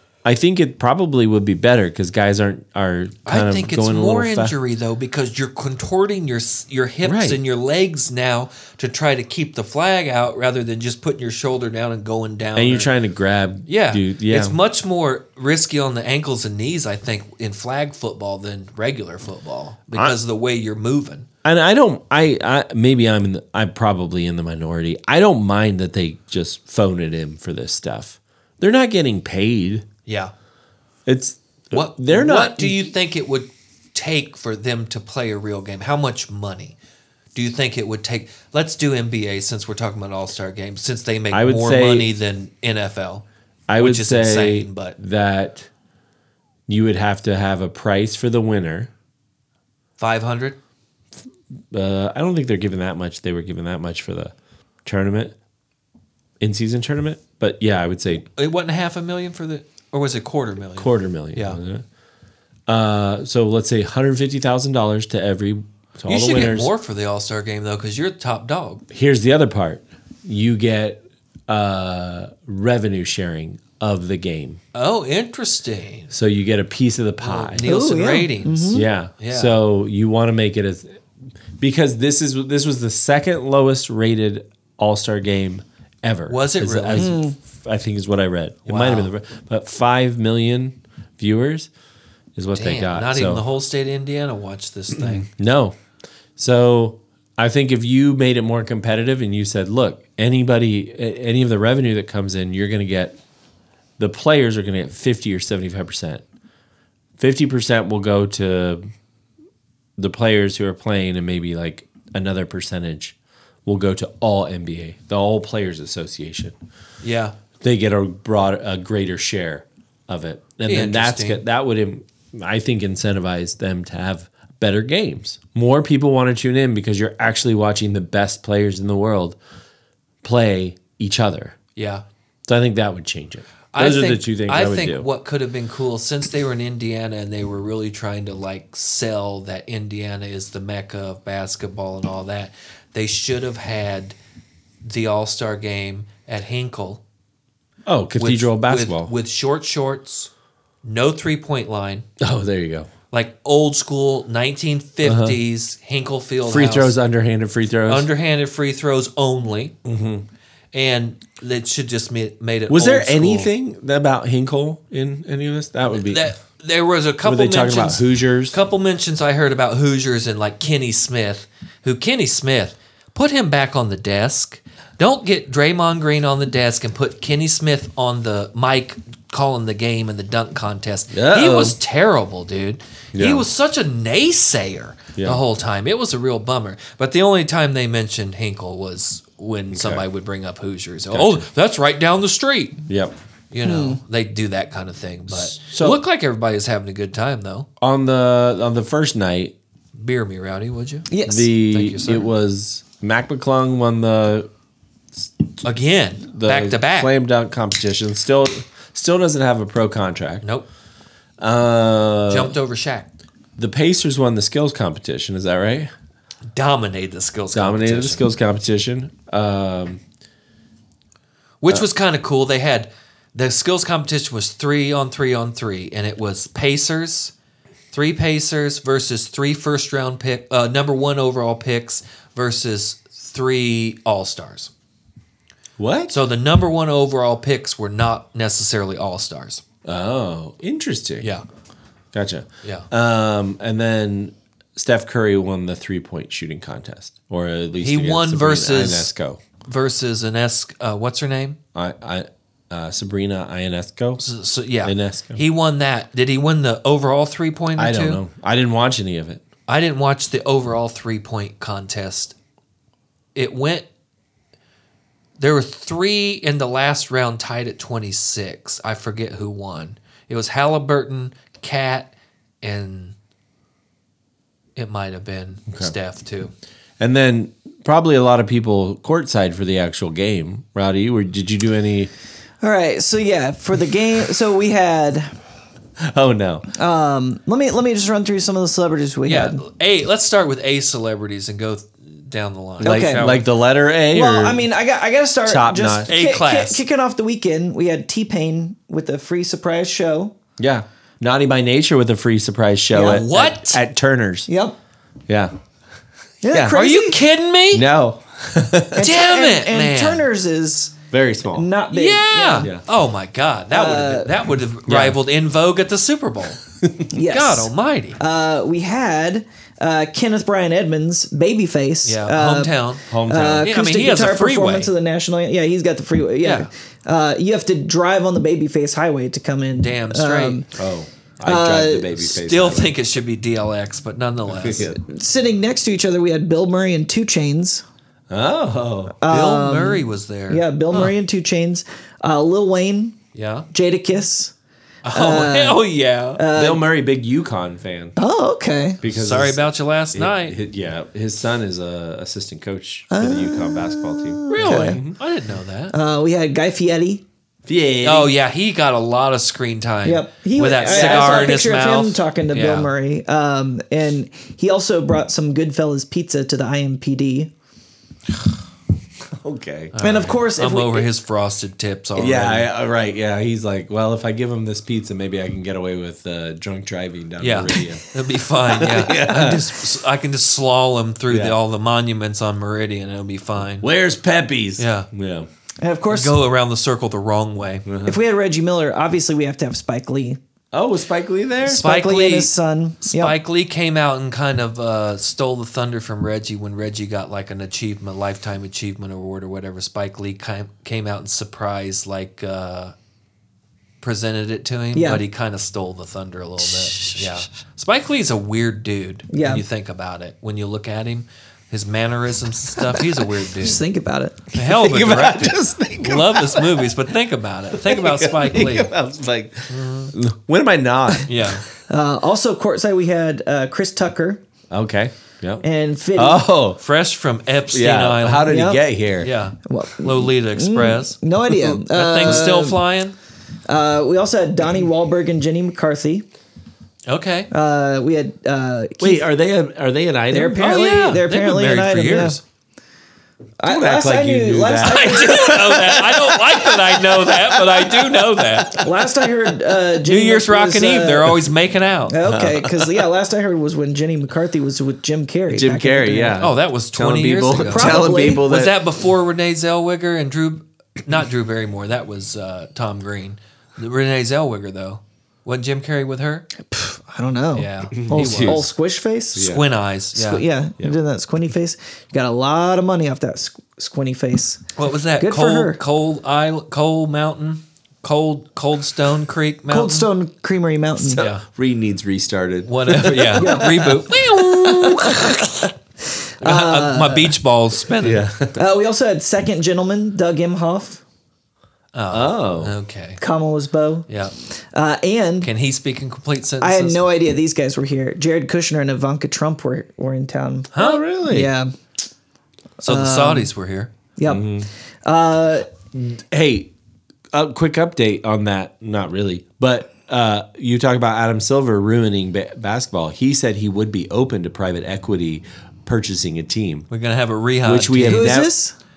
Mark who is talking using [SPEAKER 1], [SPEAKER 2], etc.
[SPEAKER 1] I think it probably would be better because guys aren't are kind
[SPEAKER 2] I
[SPEAKER 1] of
[SPEAKER 2] think
[SPEAKER 1] going
[SPEAKER 2] it's
[SPEAKER 1] a
[SPEAKER 2] more
[SPEAKER 1] little fa-
[SPEAKER 2] injury though because you're contorting your s- your hips
[SPEAKER 1] Right.
[SPEAKER 2] and your legs now to try to keep the flag out rather than just putting your shoulder down and going down.
[SPEAKER 1] and
[SPEAKER 2] or-
[SPEAKER 1] you're trying to grab.
[SPEAKER 2] yeah,
[SPEAKER 1] dude, yeah.
[SPEAKER 2] It's much more risky on the ankles and knees, I think, in flag football than regular football because of the way you're moving.
[SPEAKER 1] and I don't. I, I maybe I'm in the, I'm probably in the minority. I don't mind that they just phone it in for this stuff. They're not getting paid.
[SPEAKER 2] Yeah.
[SPEAKER 1] It's
[SPEAKER 2] What
[SPEAKER 1] they're not.
[SPEAKER 2] What do you think it would take for them to play a real game? How much money do you think it would take? Let's do NBA since we're talking about All Star games, since they make
[SPEAKER 1] I would
[SPEAKER 2] more
[SPEAKER 1] say-
[SPEAKER 2] money than NFL.
[SPEAKER 1] I would
[SPEAKER 2] which is
[SPEAKER 1] say
[SPEAKER 2] insane, but-
[SPEAKER 1] that you would have to have a price for the winner.
[SPEAKER 2] Five hundred.
[SPEAKER 1] uh, I don't think they're given that much. They were given that much for the tournament, in season tournament. But yeah, I would say
[SPEAKER 2] It wasn't half a million for the, or was it quarter million?
[SPEAKER 1] quarter million.
[SPEAKER 2] Yeah.
[SPEAKER 1] wasn't it? Uh, so let's say one hundred fifty thousand dollars to every to
[SPEAKER 2] You
[SPEAKER 1] all the
[SPEAKER 2] should get
[SPEAKER 1] winners.
[SPEAKER 2] more for the All Star game though, because you're the top dog.
[SPEAKER 1] Here's the other part: you get uh, revenue sharing of the game,
[SPEAKER 2] Oh, interesting.
[SPEAKER 1] so you get a piece of the pie.
[SPEAKER 2] Nielsen
[SPEAKER 3] Ooh, yeah.
[SPEAKER 2] ratings.
[SPEAKER 1] Yeah.
[SPEAKER 2] Oh, Mm-hmm. Yeah.
[SPEAKER 1] So you want to make it as because this is this was the second lowest rated All Star game ever.
[SPEAKER 2] Was it
[SPEAKER 1] Is-
[SPEAKER 2] really? Hmm.
[SPEAKER 1] I, I think is what I read. It might have been,
[SPEAKER 2] Wow.
[SPEAKER 1] the, but five million viewers is what they
[SPEAKER 2] Damn,
[SPEAKER 1] got.
[SPEAKER 2] not even
[SPEAKER 1] So-
[SPEAKER 2] the whole state of Indiana watched this thing.
[SPEAKER 1] no. So I think if you made it more competitive and you said, look, anybody, a- any of the revenue that comes in, you're going to get, the players are going to get 50 or 75%. 50% will go to the players who are playing, and maybe like another percentage will go to all NBA, the All Players Association
[SPEAKER 2] yeah.
[SPEAKER 1] they get a broad a greater share of it and then that's
[SPEAKER 2] Interesting.
[SPEAKER 1] good that would im- i think incentivize them to have better games more people want to tune in because you're actually watching the best players in the world play each other
[SPEAKER 2] Yeah.
[SPEAKER 1] so i think that would change it those are the two things i, would
[SPEAKER 2] think
[SPEAKER 1] do
[SPEAKER 2] what could have been cool since they were in Indiana and they were really trying to like sell that Indiana is the mecca of basketball and all that. They should have had the All Star game at Hinkle.
[SPEAKER 1] oh
[SPEAKER 2] with-
[SPEAKER 1] cathedral basketball
[SPEAKER 2] with, with short shorts, no three point line,
[SPEAKER 1] oh there you go
[SPEAKER 2] like old school 1950s Hinkle Field
[SPEAKER 1] Uh-huh. free throws underhanded free throws
[SPEAKER 2] underhanded free throws only, and that should just made, made it.
[SPEAKER 1] Mm-hmm. was there
[SPEAKER 2] old school.
[SPEAKER 1] anything about hinkle in any of this that would be
[SPEAKER 2] that there was a
[SPEAKER 1] were
[SPEAKER 2] couple
[SPEAKER 1] they
[SPEAKER 2] mentions.
[SPEAKER 1] talking about hoosiers
[SPEAKER 2] couple mentions I heard about Hoosiers and like Kenny Smith, who Kenny Smith Put him back on the desk. Don't get Draymond Green on the desk and put Kenny Smith on the mic calling the game in the dunk contest. He
[SPEAKER 1] Uh-oh.
[SPEAKER 2] was terrible, dude. He
[SPEAKER 1] Yeah.
[SPEAKER 2] was such a naysayer
[SPEAKER 1] Yeah.
[SPEAKER 2] the whole time. It was a real bummer. But the only time they mentioned Hinkle was when somebody would bring up Hoosiers. Oh, that's right down the street.
[SPEAKER 1] Yep.
[SPEAKER 2] You know, they do that kind of thing. But
[SPEAKER 1] So-
[SPEAKER 2] looked like everybody was having a good time though.
[SPEAKER 1] On the on the first night,
[SPEAKER 2] Beer me, Rowdy, would you?
[SPEAKER 3] Yes.
[SPEAKER 1] the
[SPEAKER 2] Thank you, sir.
[SPEAKER 1] it was Mac McClung won the
[SPEAKER 2] Again,
[SPEAKER 1] the
[SPEAKER 2] back to back.
[SPEAKER 1] slam dunk competition. Still still doesn't have a pro contract.
[SPEAKER 2] Nope.
[SPEAKER 1] Uh,
[SPEAKER 2] Jumped over Shaq.
[SPEAKER 1] the Pacers won the skills competition. Is that right?
[SPEAKER 2] Dominated the skills
[SPEAKER 1] Dominated the
[SPEAKER 2] competition,
[SPEAKER 1] skills competition. Um, uh,
[SPEAKER 2] which was kind of cool. They had the skills competition was three on three on three, and it was Pacers, three Pacers versus three first round pick, uh, number one overall picks versus three All Stars.
[SPEAKER 1] what?
[SPEAKER 2] So the number one overall picks were not necessarily All Stars.
[SPEAKER 1] oh, interesting.
[SPEAKER 2] Yeah,
[SPEAKER 1] Gotcha.
[SPEAKER 2] yeah.
[SPEAKER 1] Um, and then Steph Curry won the three point shooting contest, or at least
[SPEAKER 2] He
[SPEAKER 1] against
[SPEAKER 2] won
[SPEAKER 1] Sabrina
[SPEAKER 2] versus-
[SPEAKER 1] Ionesco.
[SPEAKER 2] versus an S. Uh, what's her name?
[SPEAKER 1] I, I, uh, Sabrina Ionesco.
[SPEAKER 2] So yeah,
[SPEAKER 1] Ionescu.
[SPEAKER 2] he won that. Did he win the overall three pointer?
[SPEAKER 1] I don't
[SPEAKER 2] too?
[SPEAKER 1] know. I didn't watch any of it.
[SPEAKER 2] I didn't watch the overall three point contest. It went. There were three in the last round tied at 26. I forget who won. It was Halliburton, Cat, and it might have been Steph, too.
[SPEAKER 1] And then probably a lot of people courtside for the actual game. Rowdy, or did you do any?
[SPEAKER 3] All right. So yeah, for the game, so we had.
[SPEAKER 1] Oh no,
[SPEAKER 3] Let me let me just run through some of the celebrities we
[SPEAKER 2] Yeah.
[SPEAKER 3] had.
[SPEAKER 2] A, let's start with A celebrities and go th- down the line.
[SPEAKER 1] like
[SPEAKER 3] okay.
[SPEAKER 1] like the letter A.
[SPEAKER 3] Well,
[SPEAKER 1] or-
[SPEAKER 3] I mean, I got I got to start
[SPEAKER 1] Top notch.
[SPEAKER 3] just
[SPEAKER 2] A class.
[SPEAKER 3] kicking off the weekend. We had T Pain with a free surprise show.
[SPEAKER 1] yeah, Naughty by Nature with a free surprise show.
[SPEAKER 3] Yeah.
[SPEAKER 1] at,
[SPEAKER 2] What?
[SPEAKER 1] at, at Turner's?
[SPEAKER 3] Yep.
[SPEAKER 1] Yeah,
[SPEAKER 3] Isn't that
[SPEAKER 1] Yeah. Are
[SPEAKER 2] Are
[SPEAKER 3] crazy?
[SPEAKER 2] you kidding me?
[SPEAKER 1] no,
[SPEAKER 2] Damn
[SPEAKER 3] and,
[SPEAKER 2] it,
[SPEAKER 3] And
[SPEAKER 2] man.
[SPEAKER 3] Turner's is
[SPEAKER 1] very small.
[SPEAKER 3] not big. Uh,
[SPEAKER 2] Yeah.
[SPEAKER 1] Yeah.
[SPEAKER 2] Oh my God, that would have been, that would have rivaled In Vogue at the Super Bowl.
[SPEAKER 3] Yes.
[SPEAKER 2] God Almighty.
[SPEAKER 3] Uh, we had uh, Kenneth Bryan Edmonds, Babyface.
[SPEAKER 2] yeah,
[SPEAKER 3] uh,
[SPEAKER 2] hometown.
[SPEAKER 1] Hometown.
[SPEAKER 3] Uh,
[SPEAKER 2] Yeah, I mean,
[SPEAKER 3] acoustic
[SPEAKER 2] he has a
[SPEAKER 3] guitar
[SPEAKER 2] freeway.
[SPEAKER 3] performance of the national. an- Yeah, he's got the freeway. Yeah, Uh, you have to drive on the Babyface Highway to come in.
[SPEAKER 2] Damn straight.
[SPEAKER 3] Um,
[SPEAKER 1] oh, I tried the
[SPEAKER 3] uh,
[SPEAKER 1] baby face.
[SPEAKER 2] Still
[SPEAKER 1] out of it.
[SPEAKER 2] think it should be DLX, but nonetheless.
[SPEAKER 3] sitting next to each other, we had Bill Murray and Two Chains.
[SPEAKER 1] Oh,
[SPEAKER 3] Uh,
[SPEAKER 2] Bill Murray was there.
[SPEAKER 3] Um, Yeah, Bill Murray and Two Chains. Uh, Lil Wayne,
[SPEAKER 2] Yeah.
[SPEAKER 3] Jadakiss. Uh,
[SPEAKER 2] Oh, hell yeah.
[SPEAKER 1] Bill Murray, big Yukon fan.
[SPEAKER 3] Oh, okay.
[SPEAKER 1] Because
[SPEAKER 2] Sorry
[SPEAKER 1] his-
[SPEAKER 2] about you last
[SPEAKER 1] hi-
[SPEAKER 2] night.
[SPEAKER 1] hi- yeah, his son is a assistant coach for the Yukon basketball team.
[SPEAKER 2] really? I didn't know that.
[SPEAKER 3] Uh, we had Guy Fieri.
[SPEAKER 1] Yeah.
[SPEAKER 2] oh, yeah. He got a lot of screen time
[SPEAKER 3] Yep. He
[SPEAKER 2] with
[SPEAKER 3] was-
[SPEAKER 2] that
[SPEAKER 3] I- I saw
[SPEAKER 2] cigar
[SPEAKER 3] a
[SPEAKER 2] in his
[SPEAKER 3] picture
[SPEAKER 2] mouth.
[SPEAKER 3] Of him talking to
[SPEAKER 2] Yeah.
[SPEAKER 3] Bill Murray. Um, and he also brought some Goodfellas pizza to the IMPD.
[SPEAKER 1] okay.
[SPEAKER 3] and of course, if
[SPEAKER 2] I'm
[SPEAKER 3] we-
[SPEAKER 2] over his frosted tips already.
[SPEAKER 1] yeah, I, uh, right. Yeah, he's like, well, if I give him this pizza, maybe I can get away with uh, drunk driving down
[SPEAKER 2] Yeah,
[SPEAKER 1] Meridian.
[SPEAKER 2] it'll be fine. Yeah, I, just, I can just slalom through the,
[SPEAKER 1] Yeah.
[SPEAKER 2] all the monuments on Meridian. It'll be fine.
[SPEAKER 1] Where's Pepe's?
[SPEAKER 2] Yeah.
[SPEAKER 1] yeah.
[SPEAKER 3] and of course,
[SPEAKER 2] Go around the circle the wrong way.
[SPEAKER 3] if we had Reggie Miller, obviously we have to have Spike Lee.
[SPEAKER 1] Oh, was Spike Lee there?
[SPEAKER 2] Spike
[SPEAKER 3] Lee, and
[SPEAKER 2] Lee,
[SPEAKER 3] his son. Yep.
[SPEAKER 2] Spike Lee came out and kind of uh, stole the thunder from Reggie when Reggie got like an achievement, lifetime achievement award or whatever. Spike Lee came, came out and surprised, like uh, presented it to him,
[SPEAKER 3] Yeah.
[SPEAKER 2] but he kind of stole the thunder a little bit. Yeah, Spike Lee's a weird dude.
[SPEAKER 3] Yeah.
[SPEAKER 2] when you think about it, when you look at him, his mannerisms and stuff, he's a weird dude.
[SPEAKER 3] Just think about it.
[SPEAKER 2] Hell of a
[SPEAKER 1] about,
[SPEAKER 2] director.
[SPEAKER 1] just think
[SPEAKER 2] Love his movies, but think about it. Think about Spike Lee. Mm-hmm.
[SPEAKER 1] about Spike. When am I not?
[SPEAKER 2] Yeah.
[SPEAKER 3] Uh, also, courtside we had uh, Chris Tucker
[SPEAKER 1] okay. Yep.
[SPEAKER 3] and Fitty.
[SPEAKER 1] Oh,
[SPEAKER 2] Fresh from Epstein
[SPEAKER 1] yeah.
[SPEAKER 2] Island.
[SPEAKER 1] How did
[SPEAKER 3] Yep.
[SPEAKER 1] he get here?
[SPEAKER 2] Yeah. Lolita Express.
[SPEAKER 3] no idea.
[SPEAKER 2] That thing's
[SPEAKER 3] Mm. Uh,
[SPEAKER 2] still flying.
[SPEAKER 3] uh, we also had Donnie Wahlberg and Jenny McCarthy.
[SPEAKER 2] Okay.
[SPEAKER 3] Uh, we had uh, Keith-
[SPEAKER 1] Wait, are they a, are they an item?
[SPEAKER 3] They're apparently they're
[SPEAKER 2] They've been
[SPEAKER 3] apparently
[SPEAKER 2] married
[SPEAKER 3] an
[SPEAKER 2] for
[SPEAKER 3] item, yeah.
[SPEAKER 2] years.
[SPEAKER 3] I,
[SPEAKER 1] Don't act
[SPEAKER 3] last
[SPEAKER 1] like Oh,
[SPEAKER 3] I
[SPEAKER 1] you
[SPEAKER 3] knew,
[SPEAKER 1] knew
[SPEAKER 3] last,
[SPEAKER 2] I do know that. I don't like that I know that, but I do know that.
[SPEAKER 3] I, last I heard, uh,
[SPEAKER 2] New
[SPEAKER 3] Jenny
[SPEAKER 2] Year's
[SPEAKER 3] was,
[SPEAKER 2] Rockin' Eve,
[SPEAKER 3] uh,
[SPEAKER 2] they're always making out.
[SPEAKER 3] okay. Because yeah, last I heard was when Jenny McCarthy was with Jim Carrey.
[SPEAKER 1] Jim
[SPEAKER 3] back in the
[SPEAKER 1] Carrey,
[SPEAKER 3] day.
[SPEAKER 1] yeah.
[SPEAKER 2] Oh, that was 20
[SPEAKER 1] telling
[SPEAKER 2] years
[SPEAKER 1] people,
[SPEAKER 2] ago.
[SPEAKER 1] telling
[SPEAKER 3] Probably.
[SPEAKER 1] people that,
[SPEAKER 2] Was that before Renee Zellweger and Drew, not Drew Barrymore, that was uh, Tom Green. Renee Zellweger, though. Wasn't Jim Carrey with her?
[SPEAKER 3] I don't know.
[SPEAKER 2] Yeah. He
[SPEAKER 3] Old,
[SPEAKER 2] was.
[SPEAKER 3] old squish face.
[SPEAKER 2] Squint eyes. Yeah.
[SPEAKER 3] Squ- yeah. You did that squinty face. You got a lot of money off that squ- squinty face.
[SPEAKER 2] What was that?
[SPEAKER 3] Good for
[SPEAKER 2] cold,
[SPEAKER 3] her.
[SPEAKER 2] cold island, cold mountain, cold, cold stone creek mountain.
[SPEAKER 3] Cold Stone Creamery Mountain.
[SPEAKER 2] Yeah.
[SPEAKER 1] Reed needs restarted.
[SPEAKER 2] Whatever. Yeah. Reboot. Uh, my beach ball's spinning.
[SPEAKER 1] Yeah.
[SPEAKER 3] Uh, we also had second gentleman Doug Imhoff.
[SPEAKER 2] Uh,
[SPEAKER 1] Oh.
[SPEAKER 2] Okay.
[SPEAKER 3] Kamala's bow.
[SPEAKER 2] Yeah.
[SPEAKER 3] Uh, and
[SPEAKER 2] Can he speak in complete
[SPEAKER 3] I
[SPEAKER 2] sentences?
[SPEAKER 3] had no idea these guys were here. Jared Kushner and Ivanka Trump were, were in town.
[SPEAKER 1] Oh, really?
[SPEAKER 3] Yeah.
[SPEAKER 2] So the Saudis were here.
[SPEAKER 3] Yep.
[SPEAKER 1] Hey, a quick update on that. Not really, but uh, you talk about Adam Silver ruining ba- basketball. He said he would be open to private equity purchasing a team,
[SPEAKER 2] We're gonna have a rehab.
[SPEAKER 1] which we have
[SPEAKER 3] Who is
[SPEAKER 1] now-
[SPEAKER 3] this?